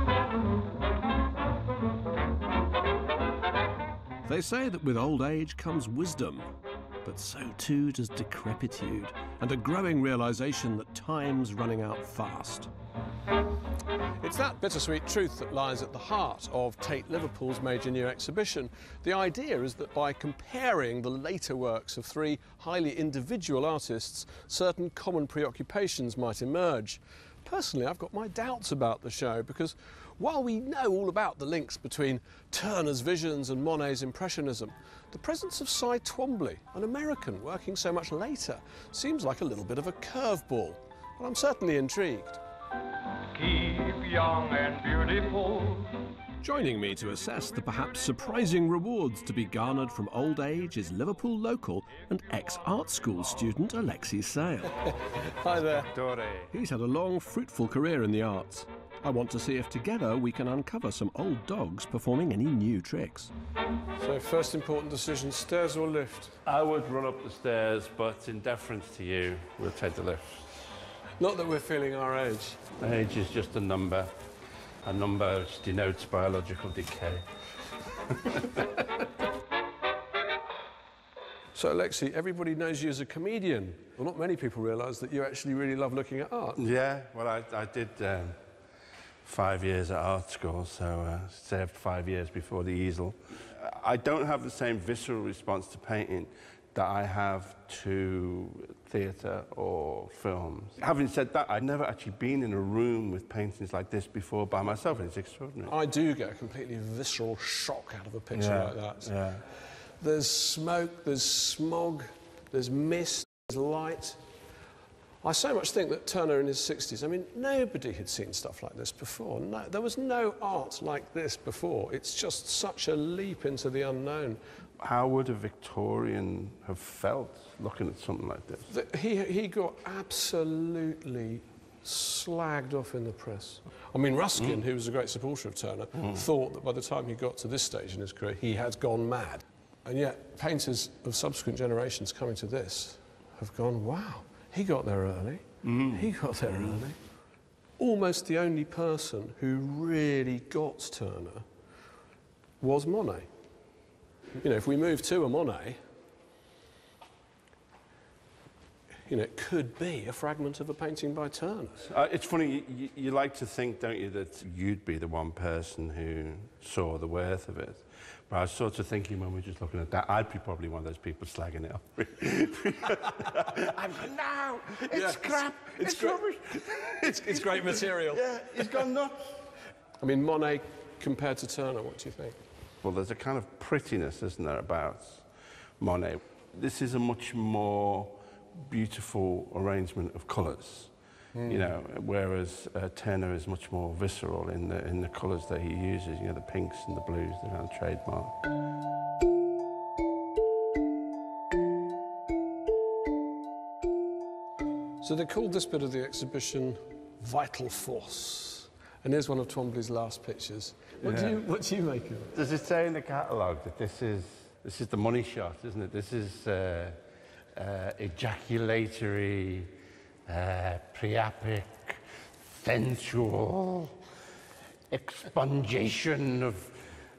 They say that with old age comes wisdom, but so too does decrepitude and a growing realization that time's running out fast. It's that bittersweet truth that lies at the heart of Tate Liverpool's major new exhibition. The idea is that by comparing the later works of three highly individual artists, certain common preoccupations might emerge. Personally, I've got my doubts about the show because while we know all about the links between Turner's visions and Monet's Impressionism, the presence of Cy Twombly, an American working so much later, seems like a little bit of a curveball. And I'm certainly intrigued. Keep young and beautiful. Joining me to assess the perhaps surprising rewards to be garnered from old age is Liverpool local and ex-art school student Alexei Sayle. Hi there. Dore. He's had a long, fruitful career in the arts. I want to see if together we can uncover some old dogs performing any new tricks. So, first important decision stairs or lift? I would run up the stairs, but in deference to you, we'll take the lift. Not that we're feeling our age. Age is just a number. A number which denotes biological decay. So, Alexei, everybody knows you as a comedian. Well, not many people realise that you actually really love looking at art. Yeah, well, I, I did um, five years at art school, so uh, served five years before the easel. I don't have the same visceral response to painting that I have to theatre or films. Having said that, I've never actually been in a room with paintings like this before by myself, and it's extraordinary. I do get a completely visceral shock out of a picture Yeah, like that. yeah. There's smoke, there's smog, there's mist, there's light. I so much think that Turner in his 60s, I mean, nobody had seen stuff like this before. No, there was no art like this before. It's just such a leap into the unknown. How would a Victorian have felt looking at something like this? that he, he got absolutely slagged off in the press. I mean, Ruskin, hmm. who was a great supporter of Turner, hmm. thought that by the time he got to this stage in his career, he had gone mad. And yet, painters of subsequent generations coming to this have gone, wow, he got there early. Mm. He got there mm. early. Almost the only person who really got Turner was Monet. You know, if we move to a Monet, you know, it could be a fragment of a painting by Turner. Uh, it's funny, you, you like to think, don't you, that you'd be the one person who saw the worth of it. But I was sort of thinking when we were just looking at that, I'd be probably one of those people slagging it off. I'm going, no, it's Yeah, crap, it's it's, rubbish. It's, it's great material. yeah, it's gone nuts. I mean, Monet compared to Turner, what do you think? Well, there's a kind of prettiness, isn't there, about Monet. This is a much more beautiful arrangement of colours. You know, whereas uh, Turner is much more visceral in the in the colours that he uses. You know, the pinks and the blues, the kind of trademark. So they called this bit of the exhibition Vital Force. And here's one of Twombly's last pictures. What, do, you, what do you make of it? Does it say in the catalogue that this is this is the money shot, isn't it? This is uh, uh, ejaculatory, uh, priapic, sensual expungation of